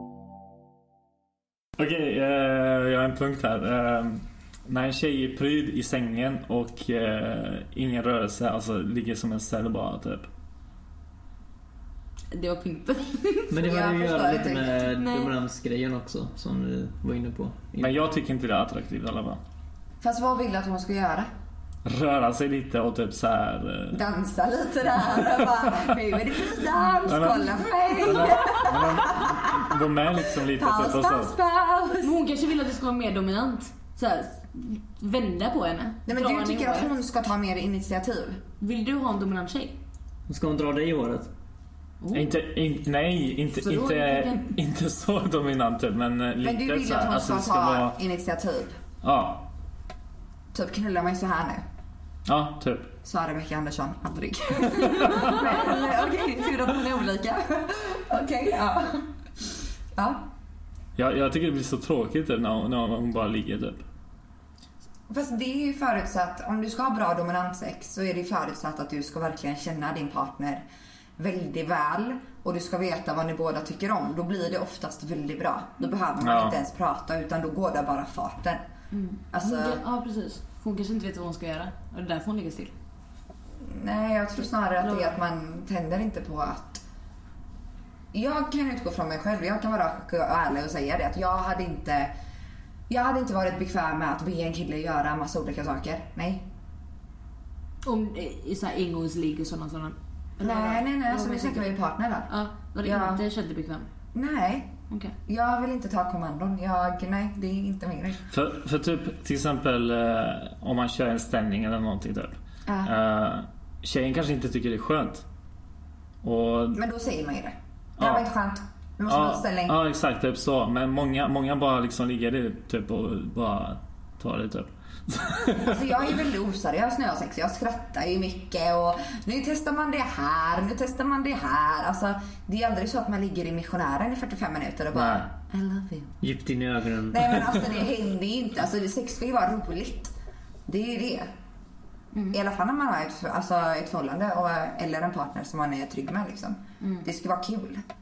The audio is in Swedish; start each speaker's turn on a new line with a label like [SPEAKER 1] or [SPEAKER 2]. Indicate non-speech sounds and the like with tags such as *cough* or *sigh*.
[SPEAKER 1] Okej, eh, jag har en punkt här. Eh, när en tjej är pryd i sängen och eh, ingen rörelse, alltså ligger som en cell bara typ.
[SPEAKER 2] Det var punkten.
[SPEAKER 3] Men det
[SPEAKER 2] Jag
[SPEAKER 3] har ju att
[SPEAKER 2] förstår
[SPEAKER 3] göra lite
[SPEAKER 2] inte riktigt.
[SPEAKER 3] med
[SPEAKER 2] Nej.
[SPEAKER 3] dominansgrejen också, som vi var inne på.
[SPEAKER 1] Men jag tycker inte det är attraktivt i alla fall.
[SPEAKER 2] Fast vad vill du att hon ska göra?
[SPEAKER 1] Röra sig lite och typ så här. Eh,
[SPEAKER 2] Dansa lite där och bara nu är det fri dans,
[SPEAKER 1] Ja, men-
[SPEAKER 2] kolla på mig.
[SPEAKER 1] gå med liksom lite
[SPEAKER 2] Paus,
[SPEAKER 1] typ och så.
[SPEAKER 2] paus, paus.
[SPEAKER 4] Men hon kanske vill att du ska vara mer dominant. Så här, vända på henne.
[SPEAKER 2] Nej men
[SPEAKER 4] Dra
[SPEAKER 2] du
[SPEAKER 4] henne i
[SPEAKER 2] tycker att
[SPEAKER 4] håret.
[SPEAKER 2] hon ska ta mer initiativ?
[SPEAKER 4] Vill du ha en dominant tjej?
[SPEAKER 3] Ska hon dra dig i håret?
[SPEAKER 4] Oh.
[SPEAKER 1] Inte, in, nej, inte,
[SPEAKER 4] Förlåt,
[SPEAKER 1] inte,
[SPEAKER 4] vilken-
[SPEAKER 1] inte så dominant typ, men eh, lite
[SPEAKER 2] Men du vill
[SPEAKER 1] så
[SPEAKER 2] ju att
[SPEAKER 1] här,
[SPEAKER 2] hon
[SPEAKER 1] alltså,
[SPEAKER 2] ska,
[SPEAKER 1] det ska
[SPEAKER 2] ta
[SPEAKER 1] vara,
[SPEAKER 2] initiativ?
[SPEAKER 1] ja,
[SPEAKER 2] Typ knulla mig så här nu.
[SPEAKER 1] ja, typ.
[SPEAKER 2] Sa Rebecka Andersson,
[SPEAKER 1] *laughs*
[SPEAKER 2] aldrig. men okej, tur att hon är olika. okej, ja. Ja.
[SPEAKER 1] Jag, jag tycker det blir så tråkigt typ, när, hon- när hon bara ligger typ.
[SPEAKER 2] Fast det är ju förutsatt, om du ska ha bra dominanssex så är det ju förutsatt att du ska verkligen känna din partner väldigt väl och du ska veta vad ni båda tycker om. Då blir det oftast väldigt bra. Då behöver man
[SPEAKER 1] Ja.
[SPEAKER 2] inte ens prata utan då går det bara farten. Alltså,
[SPEAKER 4] Hon kan- Ja precis. För Hon kanske inte vet vad hon ska göra. Och det är därför hon ligger still.
[SPEAKER 2] nej jag tror snarare att det är att man tänder inte på att jag kan utgå från mig själv. Jag kan vara rak och ärlig och säga det att jag hade inte jag hade inte varit bekväm med att be en kille göra en massa olika saker. Nej,
[SPEAKER 4] Om eh, i så här engångsligg och sådana sådana.
[SPEAKER 2] Nej, nej, nej. Alltså,
[SPEAKER 4] Ja,
[SPEAKER 2] nu snackar vi partner där.
[SPEAKER 4] Ja, var det
[SPEAKER 2] Ja.
[SPEAKER 4] inte känt dig bekväm?
[SPEAKER 2] Nej,
[SPEAKER 4] Okej.
[SPEAKER 2] jag vill inte ta kommandon. Jag, nej, det är inte min grej.
[SPEAKER 1] För, för typ till exempel eh, om man kör en ställning eller någonting typ.
[SPEAKER 2] Ja.
[SPEAKER 1] Eh, tjejen kanske inte tycker det är skönt. Och,
[SPEAKER 2] Men då säger man ju det.
[SPEAKER 1] Ja.
[SPEAKER 2] Det här var inte skönt. Vi måste byta ställning.
[SPEAKER 1] ja exakt, typ så. Men många, många bara liksom ligger i det, typ och bara tar det typ. *laughs*
[SPEAKER 2] Alltså, jag är väldigt oseriös när jag har sex. Jag skrattar ju mycket och nu testar man det här, nu testar man det här. Alltså, det är aldrig så att man ligger i missionären i 45 minuter och bara I love you.
[SPEAKER 3] Djupt in i ögonen.
[SPEAKER 2] Nej men alltså det händer ju inte. Alltså, sex ska ju vara roligt. Det är ju det. I alla fall när man har ett, alltså, ett förhållande och, eller en partner som man är trygg med. Liksom. Det ska vara kul.